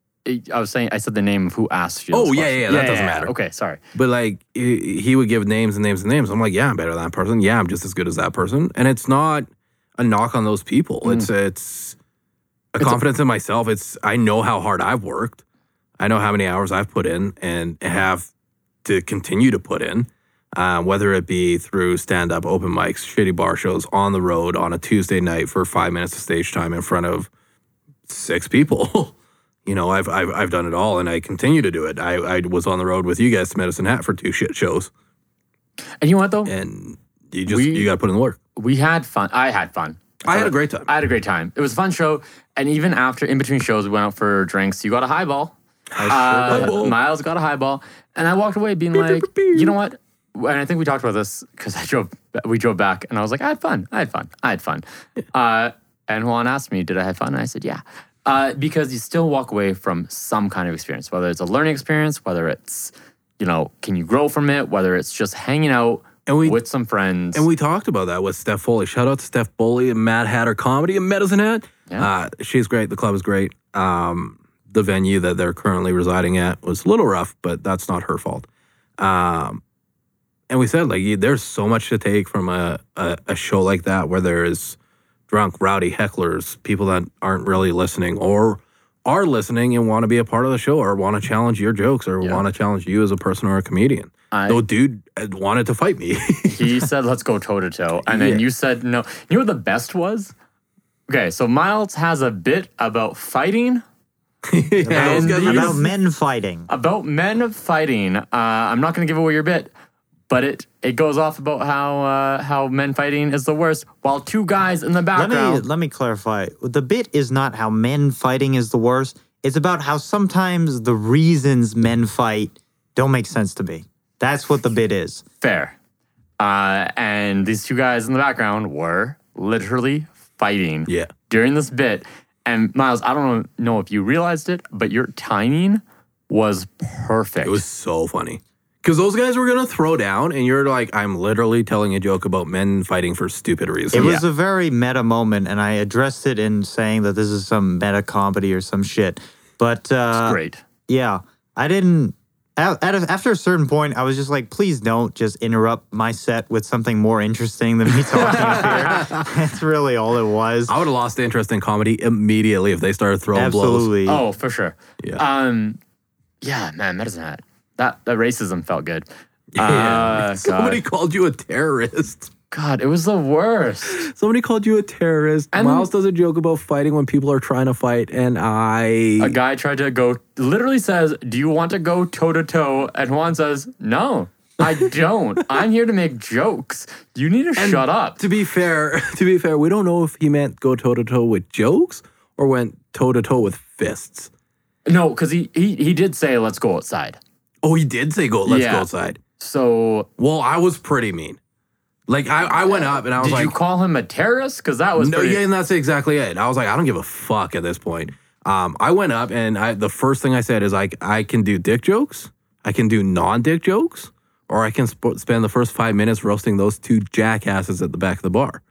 I I was saying I said the name of who asked you. Oh, this yeah, question. yeah, yeah, that doesn't matter. Okay, sorry. But like he he would give names and names and names. I'm like, Yeah, I'm better than that person. Yeah, I'm just as good as that person. And it's not a knock on those people. It's Mm. it's a confidence in myself. It's I know how hard I've worked. I know how many hours I've put in and have to continue to put in, uh, whether it be through stand up, open mics, shitty bar shows, on the road on a Tuesday night for five minutes of stage time in front of six people. you know, I've, I've I've done it all, and I continue to do it. I, I was on the road with you guys to Medicine Hat for two shit shows, And you know what though? and you just We- you got to put in the work. We had fun. I had fun. I had a great time. I had a great time. It was a fun show. And even after, in between shows, we went out for drinks. You got a highball. Uh, highball. Miles got a highball. And I walked away being like, you know what? And I think we talked about this because I drove, we drove back and I was like, I had fun. I had fun. I had fun. Uh, and Juan asked me, did I have fun? And I said, yeah. Uh, because you still walk away from some kind of experience, whether it's a learning experience, whether it's, you know, can you grow from it, whether it's just hanging out And we- with some friends. And we talked about that with Steph Foley. Shout out to Steph Foley and Mad Hatter Comedy and Medicine Hat. Yeah. Uh, she's great. The club is great. Um, the venue that they're currently residing at was a little rough, but that's not her fault. Um, and we said like you- there's so much to take from a, a, a show like that where there's drunk rowdy hecklers people that aren't really listening or are listening and want to be a part of the show or want to challenge your jokes or Yeah. want to challenge you as a person or a comedian I- no dude uh, wanted to fight me he said, let's go toe to toe. And then Yeah. you said, no. You know what the best was? Okay, so Miles has a bit about fighting, Yeah, those And guys are these- just- About men fighting. about men fighting. Uh, I'm not going to give away your bit, but it, it goes off about how uh, how men fighting is the worst, while two guys in Let the me background. let me clarify. The bit is not how men fighting is the worst. It's about how sometimes the reasons men fight don't make sense to me. That's what the bit is. Fair. Uh, and these two guys in the background were literally fighting yeah during this bit. And Miles, I don't know if you realized it, but your timing was perfect. It was so funny. Because those guys were going to throw down, and you're like, I'm literally telling a joke about men fighting for stupid reasons. It was a very meta moment, and I addressed it in saying that this is some meta comedy or some shit. But uh, great. yeah, I didn't. At, at a, after a certain point, I was just like, please don't just interrupt my set with something more interesting than me talking here. That's really all it was. I would have lost interest in comedy immediately if they started throwing blows. Absolutely. Oh, for sure. Yeah. Um, yeah, man, medicine hat. That that racism felt good. Yeah. Uh, Somebody God. called you a terrorist. God, it was the worst. Somebody called you a terrorist. And- Miles does a joke about fighting when people are trying to fight, and A I. guy tried to go. Literally says, "Do you want to go toe to toe?" And Juan says, "No, I don't. I'm here to make jokes. You need to shut up." To be fair, to be fair, we don't know if he meant go toe to toe with jokes or went toe to toe with fists. No, because he, he he did say, "Let's go outside." Oh, he did say go. Let's Yeah. go outside. So Well, I was pretty mean. Like I, I went up and I was did like, you call him a terrorist? Because that was No, pretty- yeah, and that's exactly it. I was like, I don't give a fuck at this point. Um, I went up and I the first thing I said is like, I can do dick jokes, I can do non-dick jokes, or I can sp- spend the first five minutes roasting those two jackasses at the back of the bar,